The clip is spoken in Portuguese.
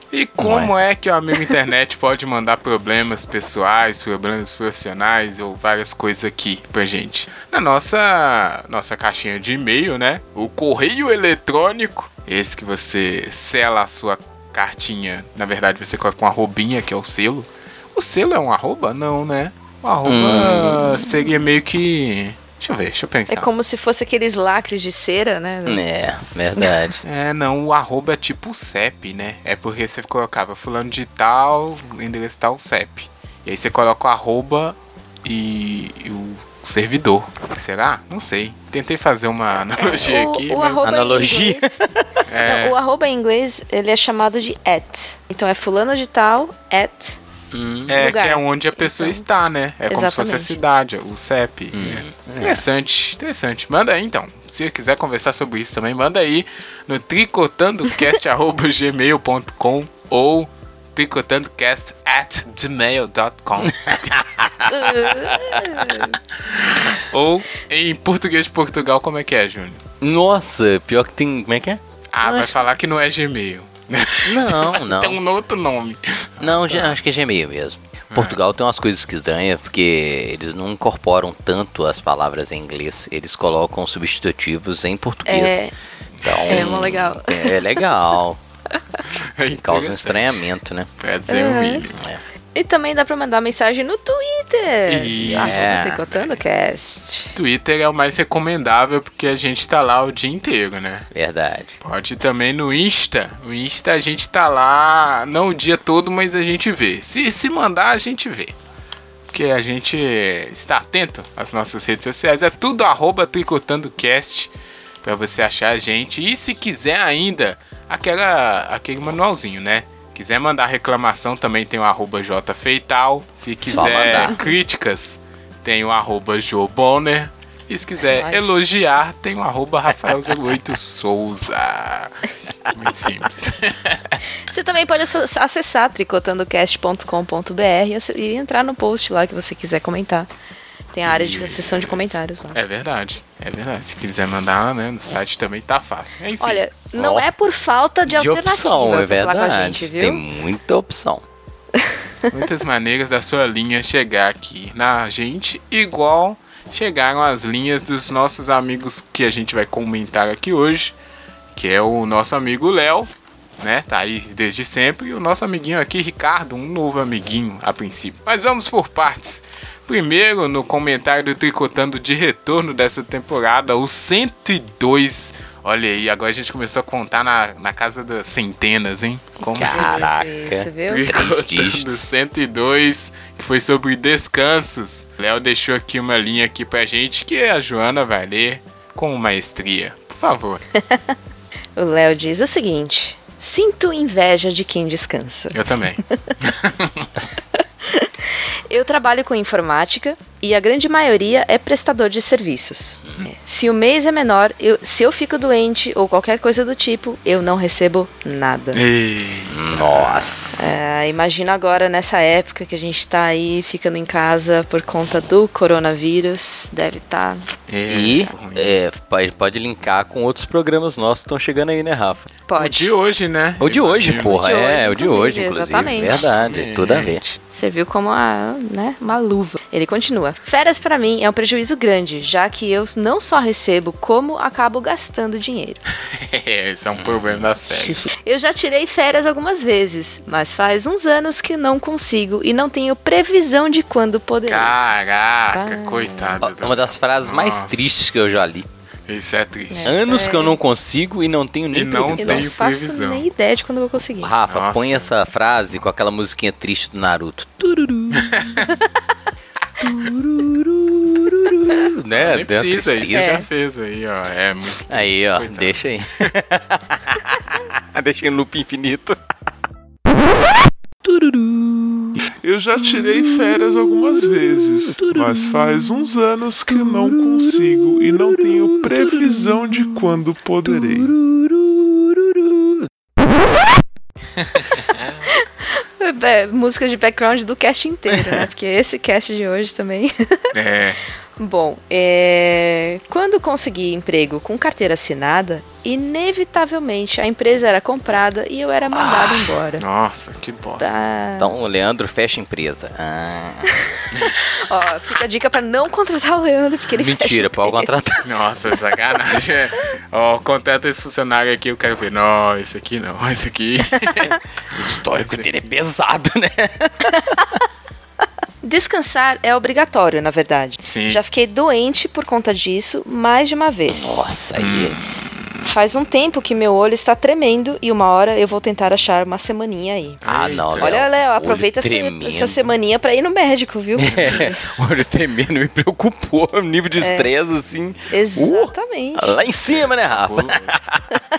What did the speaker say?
E como é que o amigo internet pode mandar problemas pessoais, problemas profissionais ou várias coisas aqui pra gente? Na nossa, nossa caixinha de e-mail, né? O correio eletrônico, esse que você sela a sua cartinha, na verdade você coloca um arrobinha, que é o selo. O selo é um arroba? Não, né? O arroba seria meio que. Deixa eu ver, deixa eu pensar. É como se fosse aqueles lacres de cera, né? É, verdade. É, não, o arroba é tipo o CEP, né? É porque você colocava fulano de tal, endereço tal, CEP. E aí você coloca o arroba e, e o servidor. Será? Não sei. Tentei fazer uma analogia o, aqui, o mas... Analogia? Em inglês, É. Não, o arroba em inglês, ele é chamado de at. Então é fulano de tal, at. Hum, É, lugar. que é onde a pessoa Então, está, né? É como se fosse a exatamente. cidade, o CEP. Hum, né? Interessante, interessante. Manda aí então. Se quiser conversar sobre isso também, manda aí no tricotandocast.gmail.com ou tricotandocast at gmail.com ou em português de Portugal, como é que é, Júnior? Nossa, pior que tem. Como é que é? Ah, vai Acho- falar que não é Gmail. Não, Tem não. um outro nome. Não, já- acho que é Gmail mesmo. Portugal tem umas coisas estranhas, porque eles não incorporam tanto as palavras em inglês, eles colocam substitutivos em português. É, Então, é legal. É, legal. É Causa um estranhamento, né? Pra dizer o Uhum. mínimo. E também dá pra mandar mensagem no Twitter. Isso. Nossa, É. Tricotando Cast. Twitter é o mais recomendável porque a gente tá lá o dia inteiro, né? Verdade. Pode ir também no Insta. O Insta a gente tá lá, não o dia todo, mas a gente vê. Se, se mandar, a gente vê. Porque a gente está atento às nossas redes sociais. É tudo arroba tricotandocast pra você achar a gente. E se quiser ainda, aquela, aquele manualzinho, né? Quiser mandar reclamação, também tem o arroba jfeital. Se quiser mandar. críticas, tem o arroba jobonner. E se quiser nóis. elogiar, tem o arroba Rafael08 Souza. Muito simples. Você também pode ac- acessar tricotandocast.com.br e entrar no post lá que você quiser comentar. Tem a área de a seção de comentários lá. É verdade, é verdade. Se quiser mandar, né, no site também tá fácil. Enfim, Olha, não Ó, é por falta de, De alternativa opção, é pra falar com a verdade. gente, viu? Tem muita opção. muitas maneiras da sua linha chegar aqui na gente, igual chegaram as linhas dos nossos amigos que a gente vai comentar aqui hoje, que é o nosso amigo Léo, né? Tá aí desde sempre, e o nosso amiguinho aqui, Ricardo, um novo amiguinho a princípio. Mas vamos por partes. Primeiro, no comentário do Tricotando de retorno dessa temporada, o 102. Olha aí, agora a gente começou a contar na, na casa das centenas, hein? Como Caraca. Isso, viu? Tricotando dígitos. 102, que foi sobre descansos. Léo deixou aqui uma linha aqui pra gente que a Joana vai ler com maestria. Por favor. O Léo diz o seguinte: Sinto inveja de quem descansa. Eu também. Eu trabalho com informática e a grande maioria é prestador de serviços. Se o mês é menor, eu- se eu fico doente ou qualquer coisa do tipo, eu não recebo nada. Ei, Nossa. É, imagina agora nessa época que a gente tá aí ficando em casa por conta do coronavírus, deve tá. é, E ruim. é, pode, pode linkar com outros programas nossos que estão chegando aí, né, Rafa? O Pode. de hoje, né? O de hoje, Imagino. porra, de hoje, é, o de hoje, inclusive. exatamente. Verdade, tudo a ver. Serviu como a, né, uma luva. Ele continua. Férias pra mim é um prejuízo grande, já que eu não só recebo, como acabo gastando dinheiro. É, esse é um problema das férias. Eu já tirei férias algumas vezes, mas faz uns anos que não consigo e não tenho previsão de quando poderei. Caraca, Ah. coitada. Ó, Uma das frases mais Nossa. tristes que eu já li. Isso é triste. É. Anos que eu não consigo e não tenho nem E não E previsão. não faço previsão. nem ideia de quando eu vou conseguir. Rafa, Nossa. põe essa frase com aquela musiquinha triste do Naruto. Tururu. Né? Nem precisa, isso É. já fez aí, ó. É muito triste, Aí, ó, coitado. deixa aí. deixa em loop infinito. Eu já tirei férias algumas vezes, mas faz uns anos que eu não consigo e não tenho previsão de quando poderei. É, música de background do cast inteiro, né? Porque esse cast de hoje também. É, Bom, é... quando consegui emprego com carteira assinada, inevitavelmente a empresa era comprada e eu era mandado Ah. embora. Nossa, que bosta. Tá. Então o Leandro fecha a empresa. Ah, Ó, fica a dica pra não contratar o Leandro, porque ele mentira, pode contratar. Nossa, sacanagem. É. Ó, contrata esse funcionário aqui, eu quero ver. Não, esse aqui não, esse aqui. O histórico dele é pesado, né? Descansar é obrigatório, na verdade. Sim. Já fiquei doente por conta disso mais de uma vez. Nossa, aí. Faz um tempo que meu olho está tremendo e uma hora eu vou tentar achar uma semaninha aí. Ah, não, Eita. Olha, Léo, Léo, aproveita essa, essa semaninha pra ir no médico, viu? É, o olho tremendo me preocupou. O nível É. de estresse, assim. Exatamente. Lá em cima, né, Rafa?